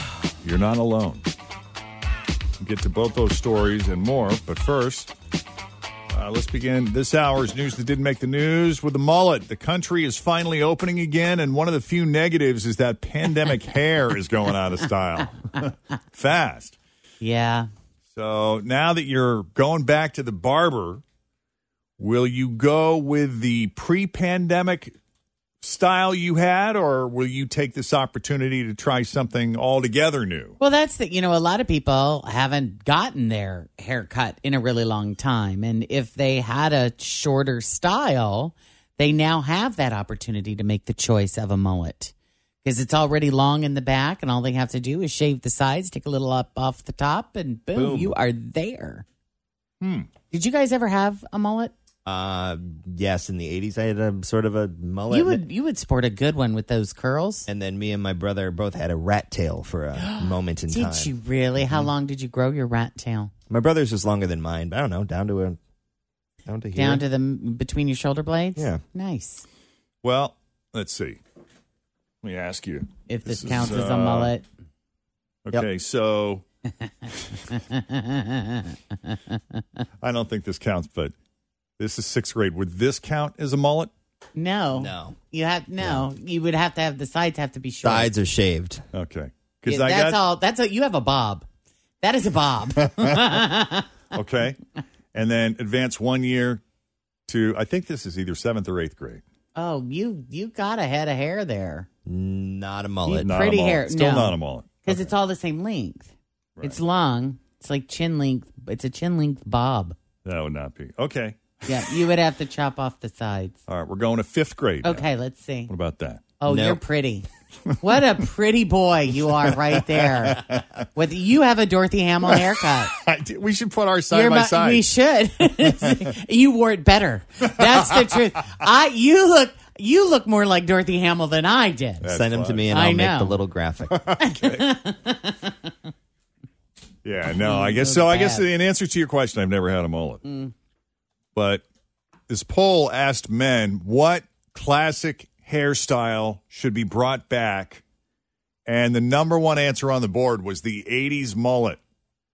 You're not alone. We'll get to both those stories and more, but first, uh, let's begin this hour's news that didn't make the news with the mullet. The country is finally opening again, and one of the few negatives is that pandemic hair is going out of style fast. Yeah. So now that you're going back to the barber, will you go with the pre pandemic style you had, or will you take this opportunity to try something altogether new? Well, that's the, you know, a lot of people haven't gotten their haircut in a really long time. And if they had a shorter style, they now have that opportunity to make the choice of a mullet because it's already long in the back. And all they have to do is shave the sides, take a little up off the top, and boom, Boom. you are there. Hmm. Did you guys ever have a mullet? Uh, yes, in the eighties, I had a sort of a mullet. You would- you would sport a good one with those curls. And then me and my brother both had a rat tail for a moment in Did time. you really? How long did you grow your rat tail? My brother's was longer than mine, but I don't know, down to a down to here. Down to the between your shoulder blades? Yeah. Nice. Well, let's see. Let me ask you If this, is, counts as uh, a mullet. Okay, so I don't think this counts, but this is sixth grade. Would this count as a mullet? No. No. You have no. You would have to have the sides have to be short. sides are shaved. Okay, Yeah, that's all. That's all. You have a bob. That is a bob. okay. And then advance one year to, I think this is either seventh or eighth grade. oh, you you got a head of hair there. Not a You mullet. pretty hair. Still no. not a mullet. Because it's all the same length. It's long. It's like chin length. It's a chin length bob. That would not be. Okay. Yeah, you would have to chop off the sides. All right. We're going to fifth grade. now. Okay, let's see. What about that? Oh, you're pretty. What a pretty boy you are right there. With you have a Dorothy Hamill haircut. we should put our side You're by mu- side. We should. you wore it better. That's the truth. I you look you look more like Dorothy Hamill than I did. Send them to me, and I I'll make know. the little graphic. Yeah, no, I Mm, guess those so. are I guess bad. in answer to your question, I've never had a mullet. Mm. But this poll asked men what classic hairstyle should be brought back. And the number one answer on the board was the 80s mullet.